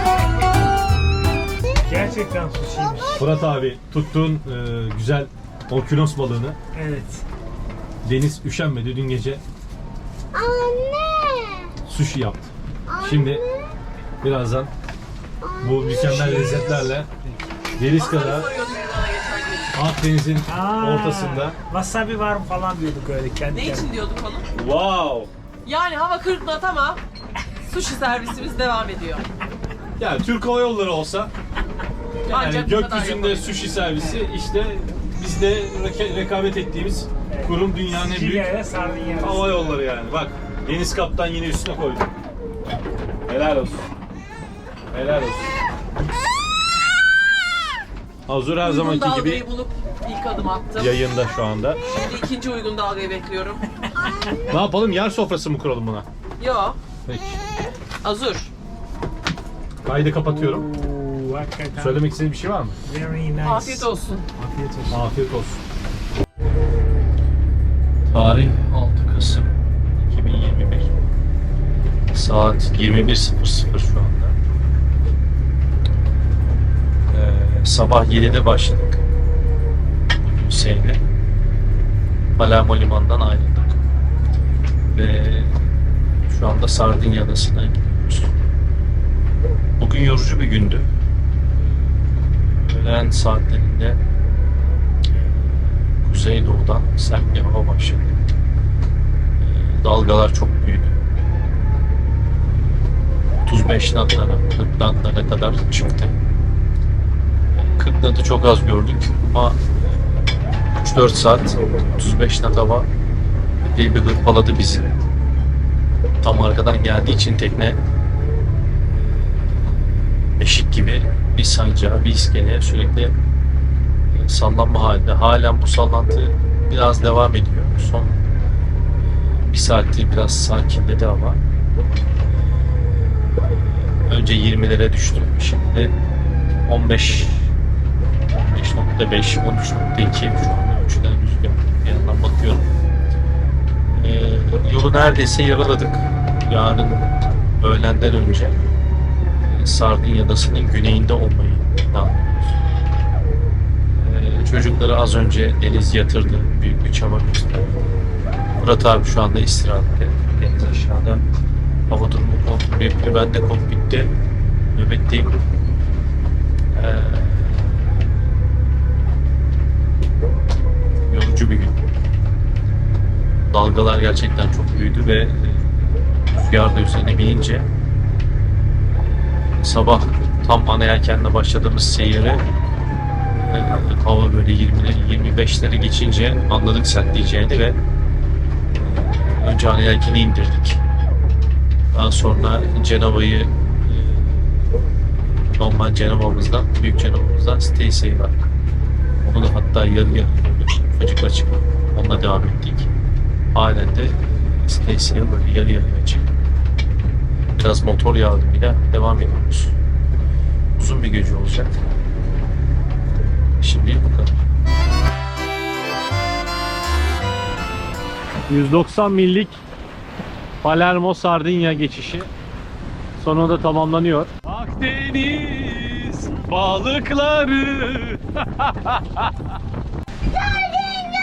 Tuttuğun e, güzel okyanus balığını Evet. Deniz üşenmedi dün gece Anne. sushi yaptı. Şimdi birazdan bu mükemmel lezzetlerle deniz kadar Akdeniz'in Aa, ortasında Wasabi var mı falan diyorduk öyle kendi Ne kendine. için diyorduk onu? wow Yani hava kırıklat ama sushi servisimiz devam ediyor. yani Türk Hava Yolları olsa yani Ancak bu kadar gökyüzünde yapabilir. sushi servisi işte bizde reka- rekabet ettiğimiz kurum dünyanın en büyük Sardinya hava yolları yani. Bak Deniz Kaptan yine üstüne koydu. Helal olsun. Helal olsun. Hazır her Uygun zamanki dalgayı gibi bulup ilk adım attım. yayında şu anda. Şimdi ikinci uygun dalgayı bekliyorum. Ne yapalım? Yer sofrası mı kuralım buna? Yo, Peki. Azur. Kaydı kapatıyorum. Hakikaten. Söylemek istediğin bir şey var mı? Very nice. Afiyet olsun. Afiyet olsun. Afiyet olsun. Tarih 6 Kasım 2021. Saat 21.00 şu anda. Ee, sabah 7'de başladık. Hüseyin'le. Palermo limanından ayrıldık. Ve şu anda Sardinya adasına gidiyoruz. Bugün yorucu bir gündü. Öğlen saatlerinde kuzeydoğudan sert bir hava başladı. Ee, Dalgalar çok büyüdü. 35 knotlara, 40 knotlara kadar çıktı. 40 knot'u çok az gördük ama 3-4 saat 35 knot hava epey bir hırpaladı bizi. Tam arkadan geldiği için tekne eşik gibi bir sancağı, bir iskeleye sürekli sallanma halinde. Halen bu sallantı biraz devam ediyor. Son bir saattir biraz sakinledi ama önce 20'lere düştü. Şimdi 15 15.5 13.2 şu anda ölçülen rüzgar. Bir yandan bakıyorum. Ee, yolu neredeyse yarıladık. Yarın öğlenden önce e, Sardinya Adası'nın güneyinde olmayı planlıyoruz. Ee, çocukları az önce Deniz yatırdı. Büyük bir çaba gösterdi. Murat abi şu anda istirahatte. Deniz aşağıda. Hava durumu kontrol yapıyor. Ben de kokpitte nöbetteyim. Ee, yorucu bir gün. Dalgalar gerçekten çok büyüdü ve rüzgar da üzerine binince sabah tam ana yelkenle başladığımız seyire hava böyle 20 25'leri geçince anladık sertleyeceğini ve e, önce ana yelkeni indirdik. Daha sonra Cenova'yı e, normal Cenova'mızdan, büyük Cenova'mızdan Stacey'i var. Onu da hatta yarı yarı ufacık açık onunla devam ettik. Halen de Stacey'e böyle yarı yarı açık. Biraz motor yardımıyla devam ediyoruz. Uzun bir gece olacak. Şimdi bu kadar. 190 millik Palermo Sardinya geçişi sonunda tamamlanıyor. Akdeniz balıkları